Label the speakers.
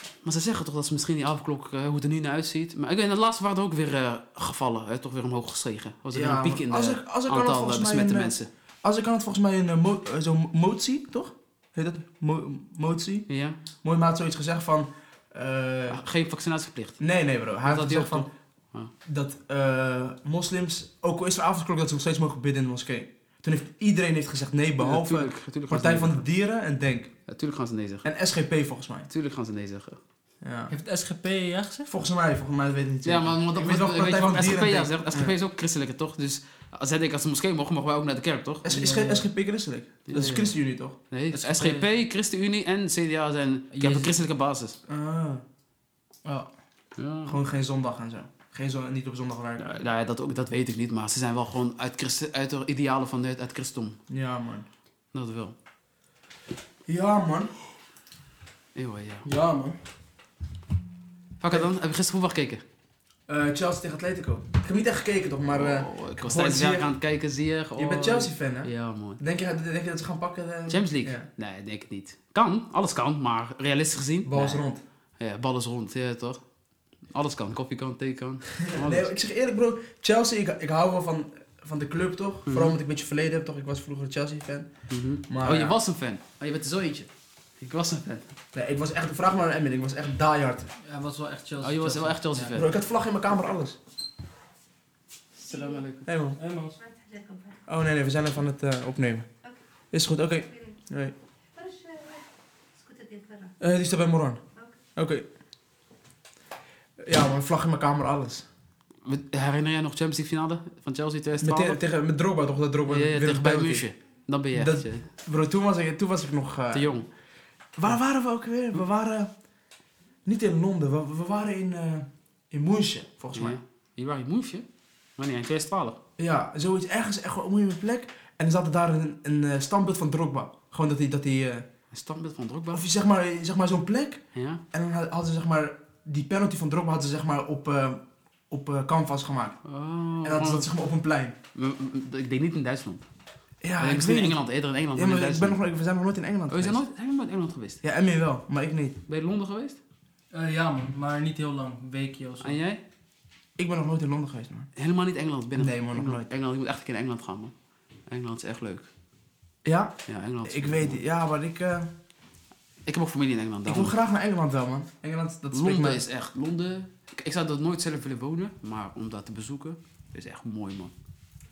Speaker 1: Maar ze zeggen toch dat ze misschien die avondklok, eh, hoe het er nu naar uitziet. Maar ik weet, in het laatste waren er ook weer eh, gevallen, hè? toch weer omhoog gestegen. Was er
Speaker 2: Ja,
Speaker 1: weer een piek
Speaker 2: maar
Speaker 1: in
Speaker 2: als
Speaker 1: het
Speaker 2: ik- als ik kan het
Speaker 1: aantal
Speaker 2: volgens
Speaker 1: eh,
Speaker 2: mij
Speaker 1: besmette
Speaker 2: een, eh,
Speaker 1: mensen.
Speaker 2: Als ik aan het volgens mij een eh, mo- eh, zo'n motie, toch? Heet dat? Mo- motie?
Speaker 1: Ja?
Speaker 2: Mooi maat zoiets gezegd van... eh,
Speaker 1: Geen vaccinatie verplicht.
Speaker 2: Nee, nee bro. Hij heeft
Speaker 1: Ah. had
Speaker 2: gezegd
Speaker 1: hij ook Ah.
Speaker 2: van dat eh, moslims, ook al is er avondklok, dat ze nog steeds mogen bidden in de moskee. Toen heeft iedereen heeft gezegd nee, behalve
Speaker 1: natuurlijk, natuurlijk
Speaker 2: Partij van de Dieren en Denk.
Speaker 1: Natuurlijk gaan ze nee zeggen.
Speaker 2: En SGP volgens mij.
Speaker 1: Natuurlijk gaan ze nee zeggen.
Speaker 2: Ja.
Speaker 3: Heeft SGP ja E gezegd?
Speaker 2: Volgens mij, volgens mij weet ik niet.
Speaker 1: Ja,
Speaker 2: zeker.
Speaker 1: maar want dat
Speaker 2: ik weet wel
Speaker 1: weet
Speaker 2: Partij
Speaker 1: je
Speaker 2: van
Speaker 1: wat
Speaker 2: de
Speaker 1: SGP
Speaker 2: Dieren
Speaker 1: ja
Speaker 2: en
Speaker 1: zegt.
Speaker 2: Denk.
Speaker 1: SGP is ook christelijke, toch? Dus als zij denken als ze moskee mogen, mogen wij ook naar de kerk, toch?
Speaker 2: Ja. S- is geen- SGP christelijk? Dat is
Speaker 1: Ja.
Speaker 2: ChristenUnie toch?
Speaker 1: Nee, dus
Speaker 3: SGP.
Speaker 1: SGP, ChristenUnie en CDA zijn... Ik heb een
Speaker 3: Jezus.
Speaker 1: Ah. christelijke basis.
Speaker 2: Ah,
Speaker 3: Ja.
Speaker 2: gewoon geen zondag en zo. Geen zo, niet op zondag werken.
Speaker 1: Nou, nou ja, dat, ook, dat weet ik niet, maar ze zijn wel gewoon uit, christen, uit de idealen van het, uit christendom.
Speaker 2: Ja, man.
Speaker 1: Dat wel.
Speaker 2: Ja, man.
Speaker 1: Eeuwen, ja.
Speaker 4: Ja, man.
Speaker 1: Vakker dan, heb je gisteren voetbal gekeken?
Speaker 2: Eh, Chelsea tegen Atletico. Ik heb niet echt gekeken toch, maar eh,
Speaker 1: Oh, ik
Speaker 2: hoor
Speaker 1: was tijdens het jaar
Speaker 2: zeer-
Speaker 1: aan het kijken, zie je.
Speaker 2: je bent Chelsea-fan, hè?
Speaker 1: Ja, man.
Speaker 2: Denk, je, denk je dat ze gaan pakken? eh?
Speaker 1: Champions League?
Speaker 2: Ja.
Speaker 1: Nee, ik denk het niet. Kan, alles kan, maar realistisch gezien.
Speaker 2: Bal is
Speaker 1: nee.
Speaker 2: rond.
Speaker 1: Ja, bal is rond, ja toch? Alles kan, koffie kan, thee kan.
Speaker 2: Nee,
Speaker 1: Alles.
Speaker 2: ik zeg eerlijk bro, Chelsea, ik, ik hou wel van, van de club toch? Vooral omdat ik een beetje verleden heb toch? Ik was vroeger een Chelsea-fan.
Speaker 1: Mhm.
Speaker 2: Maar
Speaker 1: oh, je
Speaker 2: ja.
Speaker 1: was een fan. Oh, je bent zo eentje. Ik was een fan.
Speaker 2: Nee, ik was echt, vraag maar aan Emin, ik was echt diehard.
Speaker 3: Hij was wel echt Chelsea.
Speaker 1: Oh, je was wel echt Chelsea fan.
Speaker 2: Bro, ik had vlag in mijn kamer, alles.
Speaker 1: Salam alaikum.
Speaker 2: Hey man.
Speaker 3: Hey, man.
Speaker 2: Oh nee, nee, we zijn even aan het eh, opnemen. Is goed, oké. Nee. Eh, die staat bij Moran. Oké. Ja man, vlag in mijn kamer, alles.
Speaker 1: Herinner jij nog Champions League finale van Chelsea
Speaker 2: Met,
Speaker 1: 2012?
Speaker 2: te- tegen, met Drogba toch? Dat Drogba
Speaker 1: Ja, ja,
Speaker 2: weer
Speaker 1: tegen bij
Speaker 2: penalty.
Speaker 1: Muusje. Dan ben je
Speaker 2: Dat-
Speaker 1: echt eh,
Speaker 2: Bro, toen was ik, toen was ik nog... eh,
Speaker 1: te jong.
Speaker 2: Waar waren we ook weer? We waren niet in Londen, we, we waren in, eh in München, volgens mij.
Speaker 1: Ja. Je waren in Moesje? Wanneer? In 2012?
Speaker 2: Ja, zoiets ergens, echt gewoon een plek. En er zat daar een, een eh, standbeeld van Drogba. Gewoon dat hij, dat hij eh,
Speaker 1: Een standbeeld van Drogba?
Speaker 2: of zeg maar, zeg maar zo'n plek.
Speaker 1: Ja?
Speaker 2: En dan hadden ze zeg maar, die penalty van Drogba hadden ze zeg maar op, eh, op eh, canvas gemaakt.
Speaker 1: Oh,
Speaker 2: En dat
Speaker 1: man.
Speaker 2: zat zeg maar op een plein.
Speaker 1: M- m- Ik denk niet in Duitsland.
Speaker 2: Ja,
Speaker 1: ik
Speaker 2: ik
Speaker 1: misschien
Speaker 2: weet
Speaker 1: in
Speaker 2: niet.
Speaker 1: Engeland. Eerder in Engeland
Speaker 2: Ja,
Speaker 1: dan
Speaker 2: maar
Speaker 1: in
Speaker 2: ik ben
Speaker 1: Duitsland.
Speaker 2: nog, nooit- we zijn nog nooit in Engeland
Speaker 1: Oh, je bent
Speaker 2: geweest.
Speaker 1: nooit zijn we nooit in Engeland geweest?
Speaker 2: Ja, Emmy wel, maar ik niet.
Speaker 1: Ben je in Londen geweest?
Speaker 3: Eh, ja, man, maar niet heel lang. Een weekje of zo.
Speaker 1: En jij?
Speaker 2: Ik ben nog nooit in Londen geweest, man.
Speaker 1: Helemaal niet Engeland. Binnen.
Speaker 2: Nee, man, nog
Speaker 1: Engeland.
Speaker 2: nooit.
Speaker 1: Engeland, je moet echt een keer naar Engeland gaan, man. Engeland is echt leuk.
Speaker 2: Ja,
Speaker 1: Ja, Engeland. is
Speaker 2: ik
Speaker 1: goed,
Speaker 2: weet
Speaker 1: man.
Speaker 2: het. Ja, maar ik... eh,
Speaker 1: Ik heb ook familie in Engeland.
Speaker 2: Ik
Speaker 1: daarom.
Speaker 2: wil graag naar Engeland wel, man. Engeland, dat spreekt
Speaker 1: Londen
Speaker 2: mij.
Speaker 1: is echt Londen. Ik, ik zou dat nooit zelf willen wonen, maar om dat te bezoeken is echt mooi, man.